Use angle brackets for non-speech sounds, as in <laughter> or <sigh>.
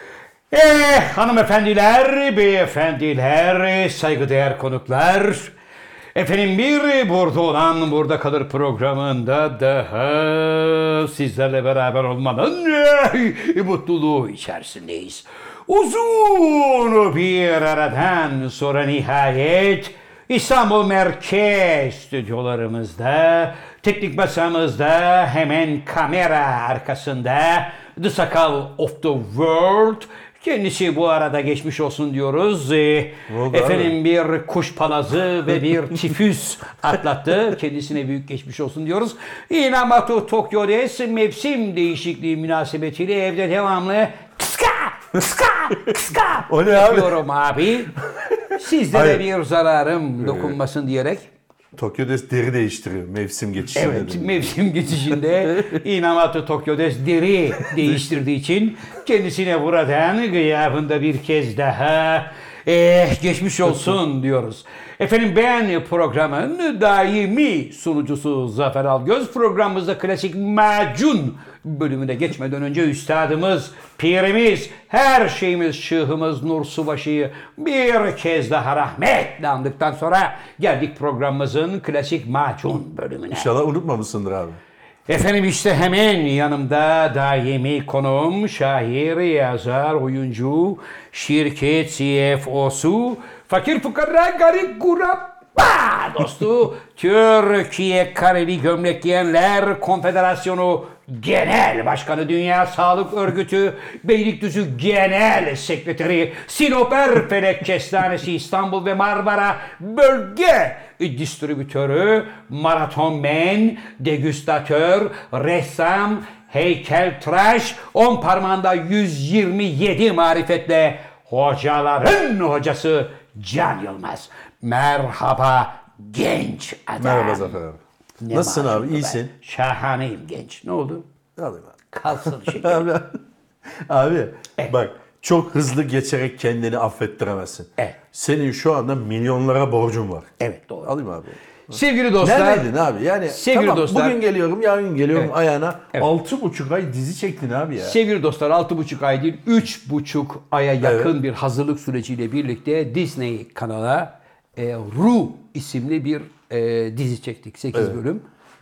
Ee, hanımefendiler, beyefendiler, saygıdeğer konuklar. Efendim bir burada olan burada kalır programında daha sizlerle beraber olmanın eh, mutluluğu içerisindeyiz. Uzun bir aradan sonra nihayet İstanbul Merkez stüdyolarımızda, teknik masamızda, hemen kamera arkasında The Sakal of the World. Kendisi bu arada geçmiş olsun diyoruz. Ee, Oldu Efendim bir kuş palazı ve <laughs> bir tifüs atlattı. Kendisine büyük geçmiş olsun diyoruz. Inamatu Tokyo'des mevsim değişikliği münasebetiyle evde devamlı kıska kıska kıska <laughs> O ne abi? yapıyorum abi. Sizlere Hayır. bir zararım dokunmasın diyerek Tokyo'da deri değiştiriyor mevsim geçişinde. evet mevsim geçişinde Inamatu Tokyo'des deri değiştirdiği için kendisine buradan gıyabında bir kez daha eh, geçmiş olsun diyoruz. Efendim ben programın daimi sunucusu Zafer Algöz. Programımızda klasik macun bölümüne geçmeden önce üstadımız, pirimiz, her şeyimiz, şığımız Nur Subaşı'yı bir kez daha rahmetle andıktan sonra geldik programımızın klasik macun bölümüne. İnşallah unutmamışsındır abi. Efendim işte hemen yanımda daimi konuğum, şair, yazar, oyuncu, şirket CFO'su, fakir fukara garip kurabba dostu, Türkiye Kareli Gömlek Giyenler Konfederasyonu Genel Başkanı Dünya Sağlık Örgütü Beylikdüzü Genel Sekreteri Sinop Erfelek Kestanesi İstanbul ve Marmara Bölge Distribütörü Maraton Men Degüstatör Ressam Heykeltıraş On parmağında 127 marifetle Hocaların hocası Can Yılmaz Merhaba genç adam Merhaba Zafer abi. Ne Nasılsın malum abi? ben. İyisin. Şahaneyim genç. Ne oldu? Abi, Kalsın şey. <laughs> şeker. abi, abi bak çok hızlı geçerek kendini affettiremezsin. Evet. Senin şu anda milyonlara borcun var. evet doğru. Alayım abi. Sevgili dostlar. Neredeydin abi? Yani Sevgili tamam, dostlar- bugün geliyorum, yarın geliyorum Evet. ayağına. Evet. Şey- Altı buçuk ay dizi çektin abi ya. Sevgili dostlar 6,5 ay değil 3,5 aya yakın bir hazırlık süreciyle birlikte Disney kanala e, Ru isimli bir e, dizi çektik. 8 bölüm.